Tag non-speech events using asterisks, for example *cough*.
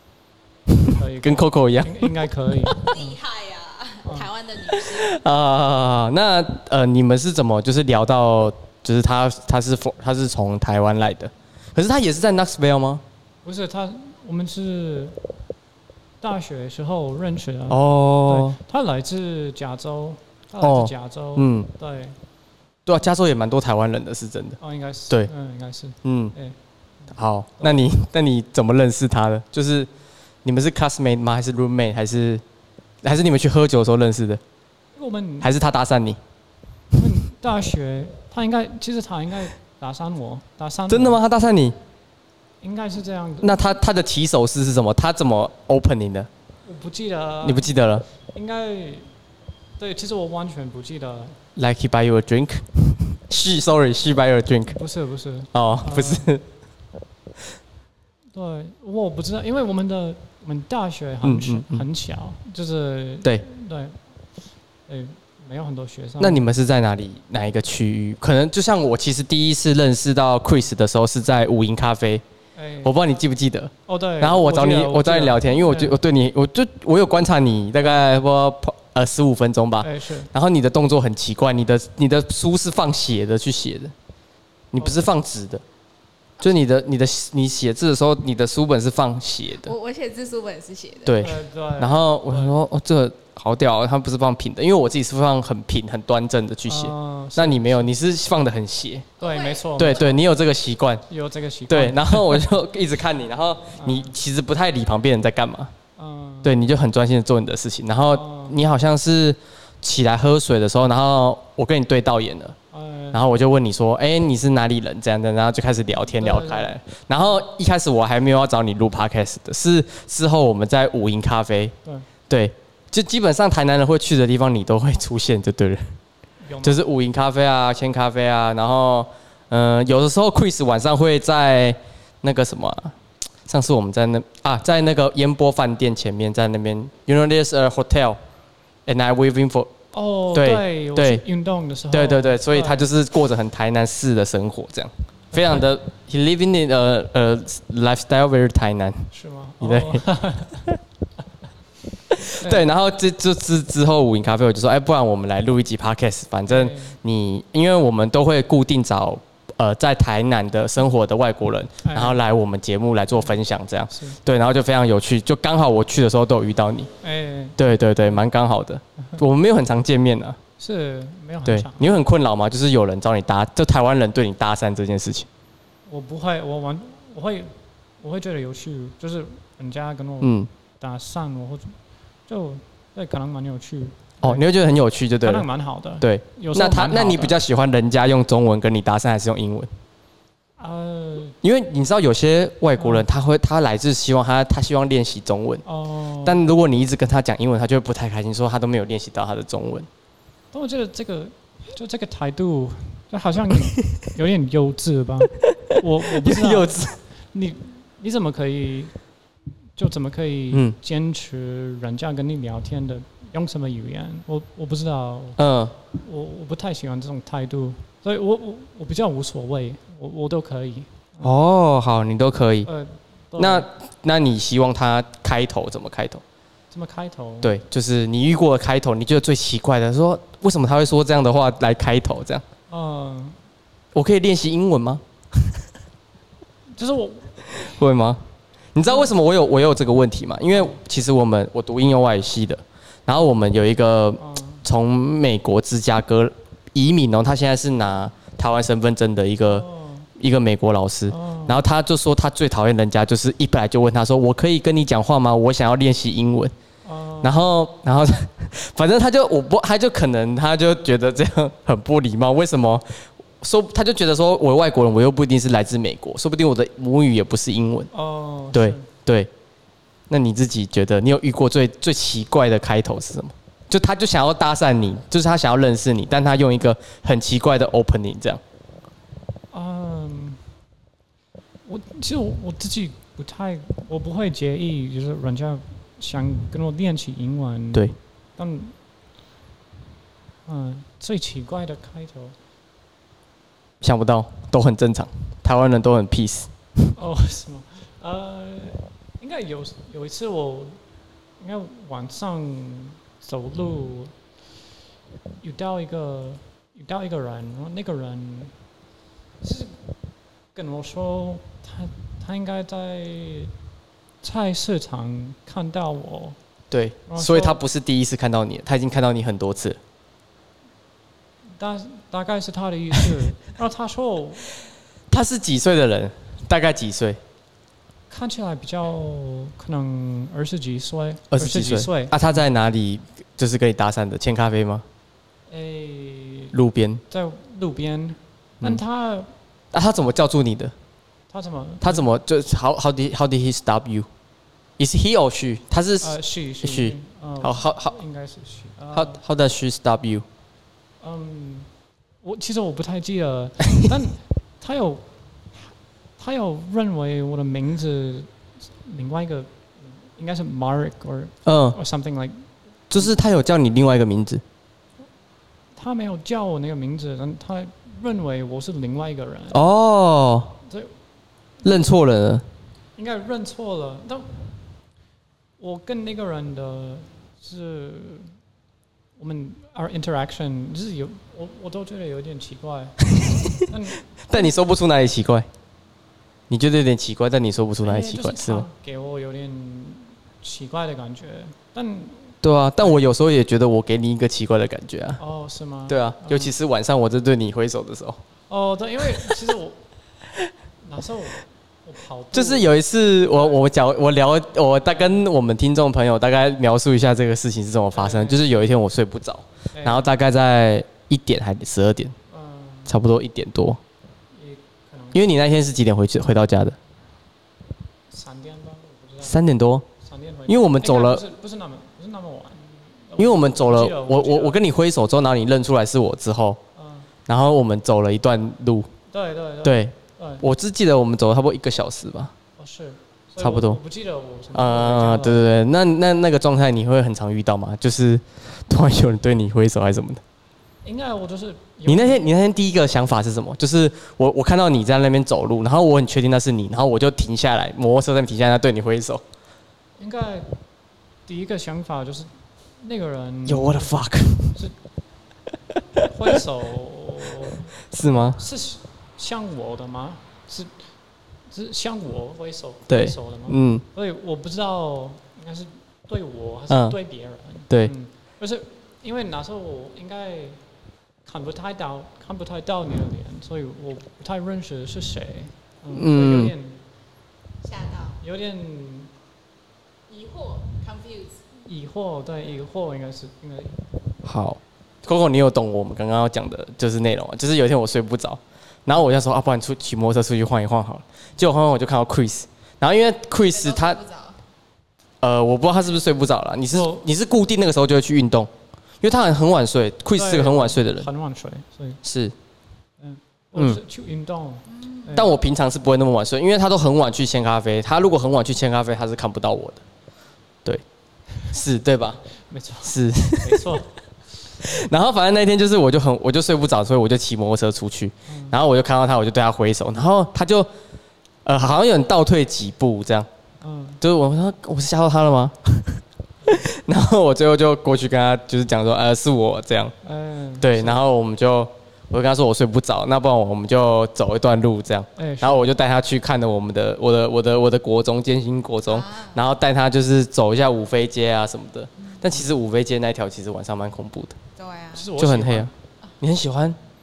可以跟 Coco 一 *laughs* 样。应应该可以，厉害呀、嗯台湾的女性。啊、那呃，你们是怎么就是聊到，就是他他是他是从台湾来的，可是他也是在 Knoxville 吗？不是他，我们是大学时候认识的，哦对，，他来自加州，他哦来自加州，嗯，对，对啊，加州也蛮多台湾人的，是真的。哦，应该是，对嗯，应该是，嗯，对，好，那你那你怎么认识他的？就是你们是 classmate 吗？还是 roommate？还是还是你们去喝酒的时候认识的？因为我们还是他搭讪你？我们大学，他应该，其实他应该打伤我，打伤，真的吗？？他搭讪你？应该是这样的，那他他的起手式是什么？他怎么 opening 的？我不记得，你不记得了应该，对，其实我完全不记得， ？Like he buy you a drink? she sorry, she buy you a drink. 不是不是，哦，不是。对，我不知道，因为我们的我们大学很嗯小、嗯嗯很小，就是对对，对，没有很多学生，那你们是在哪里哪一个区域？可能就像我其实第一次认识到 Chris 的时候是在五营咖啡，哎我不知道你记不记得。哦对，然后我找你记，得我找你聊天，因为我就我对你，我就我有观察你大概不呃十五分钟吧。哎是然后你的动作很奇怪，你的你的书是放斜的去写的，你不是放直的。就你的你的你写字的时候，你的书本是放斜的我，我写字书本是写的，对。对对，然后我想说，哦，这个好屌哦，他们不是放平的，因为我自己是放很平、很端正的去写。嗯那你没有，你是放的很斜，对，没错，对对，你有这个习惯，有这个习惯。对。，然后我就一直看你，然后你其实不太理旁边人在干嘛，嗯，对，你就很专心的做你的事情。然后哦你好像是起来喝水的时候，然后我跟你对到眼了，呃，然后我就问你说，哎，你是哪里人？这样的，然后就开始聊天对聊开来。然后一开始我还没有要找你录 podcast 的，是之后我们在五营咖啡，对，对。就基本上台南人会去的地方，你都会出现，就对了。有吗就是五营咖啡啊、千咖啡啊，然后嗯、呃有的时候 Chris 晚上会在那个什么啊、上次我们在那啊，在那个烟波饭店前面，在那边 You know there's a hotel and I waiting for 哦，对对我对去运动的时候，对对对，所以他就对是过着很台南式的生活，这样非常的 he living in a a lifestyle very 台南。是吗？你在 *laughs* 哦嗯对，然后这这之之后五营咖啡嗯我就说，哎，不然我们来录一集 podcast，反正你因为我们都会固定找呃在台南的生活的外国人，哎然后来我们节目来做分享，这样是，对，然后就非常有趣，就刚好我去的时候都有遇到你，哎，对对对，蛮刚好的，嗯我们没有很常见面啊，是没有很对长，你会很困扰吗？就是有人找你搭，就台湾人对你搭讪这件事情，我不会，我玩我会我会觉得有趣，就是人家跟我嗯，搭讪我或者就对，可能蛮有趣，哦，你会觉得很有趣，就对可能了，蛮好的。对。有时候那他，蛮好那的你比较喜欢人家用中文跟你搭讪，还是用英文？呃因为你知道有些外国人他会他来自希望他他希望练习中文，哦，但如果你一直跟他讲英文，他就会不太开心，说他都没有练习到他的中文。但我觉得这个就这个态度，就好像有点幼稚吧。我我不知道幼 *laughs* 稚，你你怎么可以就怎么可以嗯坚持人家跟你聊天的用什么语言？我我不知道，嗯，我我不太喜欢这种态度，所以我我我比较无所谓，我我都可以。哦，好，你都可以。呃，都那那你希望他开头怎么开头？这么开头，对，就是你遇过的开头，你觉得最奇怪的，说为什么他会说这样的话来开头？这样，嗯，我可以练习英文吗？就是我会吗？你知道为什么我有我有这个问题吗？因为其实我们我读应用外语系的，然后我们有一个嗯从美国芝加哥移民哦，他现在是拿台湾身份证的一个哦一个美国老师，哦然后他就说他最讨厌人家就是一来就问他说我可以跟你讲话吗？我想要练习英文，哦然后然后 *laughs* 反正他就我不他就可能他就觉得这样很不礼貌，为什么？说他就觉得说我外国人，我又不一定是来自美国，说不定我的母语也不是英文。哦，对是对，那你自己觉得你有遇过最最奇怪的开头是什么？就他就想要搭讪你，就是他想要认识你，但他用一个很奇怪的 opening 这样。嗯，我其实我我自己不太，我不会介意，就是人家想跟我练起英文。对，但嗯、最奇怪的开头想不到，都很正常，台湾人都很 peace。哦 *laughs* 什么？呃，应该有有一次我应该晚上走路遇到一个遇到一个人，然后那个人是跟我说他他应该在菜市场看到我，对，然后所以哦说他不是第一次看到你，他已经看到你很多次了。大大概是他的意思。然后他说他是几岁的人？大概几岁？看起来比较可能二十几岁，二十十几几岁岁，啊？他在哪里？就是跟你搭讪的，欠咖啡吗？诶、路边在路边，嗯但他、啊？他怎么叫住你的？他怎么？他怎么就 how how did how did he stop you? Is he or she？他是呃，是是是，呃好好好，应该是是。 How 呃 how does she stop you？嗯，我其实我不太记 *laughs* 得，但他有他有认为我的名字另外一个应该是 Mark or 嗯， or something like，就是他有叫你另外一个名字他没有叫我那个名字，但他认为我是另外一个人，哦对，认错人了。应该认错了。但我跟那个人的是我们 our interaction 就是有我我都觉得有点奇 *laughs* 怪，但。但你说不出哪里奇怪，你觉得有点奇怪，但你说不出哪里奇怪，哎就是吗？他给我有点奇怪的感觉，但对啊，但我有时候也觉得我给你一个奇怪的感觉啊。哦是吗？对啊，尤其是晚上我在对你挥手的时候，哦对，因为其实我 *laughs* 那时候我我跑步就是有一次我我讲我聊我大跟我们听众朋友大概描述一下这个事情是怎么发生，对就是有一天我睡不着，哎然后大概在一点还十二点，嗯差不多一点多，也可能因为你那天是几点回去回到家的？闪电吧，我不知道三点多。闪电回因为我们走了应该不是不是那么不是那么晚，因为我们走了记得，我记得我我跟你挥手之后，然后你认出来是我之后，嗯然后我们走了一段路。对对对，对我只记得我们走了差不多一个小时吧。哦是所以差不多我我不记得我什么时候回家啊，了对对对，那那那个状态你会很常遇到吗？就是突然有人对你挥手还是什么的？应该我就是有你那天你那天第一个想法是什么？就是我我看到你在那边走路，然后我很确定那是你，然后我就停下来，摩托车在那边停下来对你挥手。应该第一个想法就是那个人有啊 what the fuck 挥手。是吗？是像我的吗？是是像我挥手对挥手的吗？嗯，所以我不知道应该是对我还嗯是对别人。对嗯，就是因为那时候我应该看不太到，看不太到你的脸，所以我不太认识是谁。嗯嗯，所以有点吓到、有点疑惑、confuse，疑惑，对，疑惑应该是应该好，Coco，你有懂我们刚刚要讲的就是内容吗？就是有一天我睡不着，然后我就说啊，不然出骑摩托车出去晃一晃好了。结果晃晃我就看到 Chris，然后因为 Chris 他呃，我不知道他是不是睡不着了。你是我你是固定那个时候就会去运动，因为他很很晚睡，Chris 对是个很晚睡的人，很晚睡，所以是。我嗯是去运动。对但我平常是不会那么晚睡，因为他都很晚去签咖啡。他如果很晚去签咖啡，他是看不到我的。对，是对吧？*laughs* 没错，是。没错。然后反正那天就是我就很我就睡不着，所以我就骑摩托车出去，然后我就看到他，我就对他挥手，然后他就呃好像有点倒退几步这样，嗯，就是我说我是吓到他了吗？ *laughs* 然后我最后就过去跟他就是讲说呃是我这样，嗯，对，然后我们就我就跟他说我睡不着，那不然我们就走一段路这样。哎，是然后我就带他去看了我们的我的我的我的国中建新国中啊，然后带他就是走一下五妃街啊什么的。但其实五妃街那一条其实晚上蛮恐怖的，对啊其，实我就很喜欢黑啊。你很喜欢？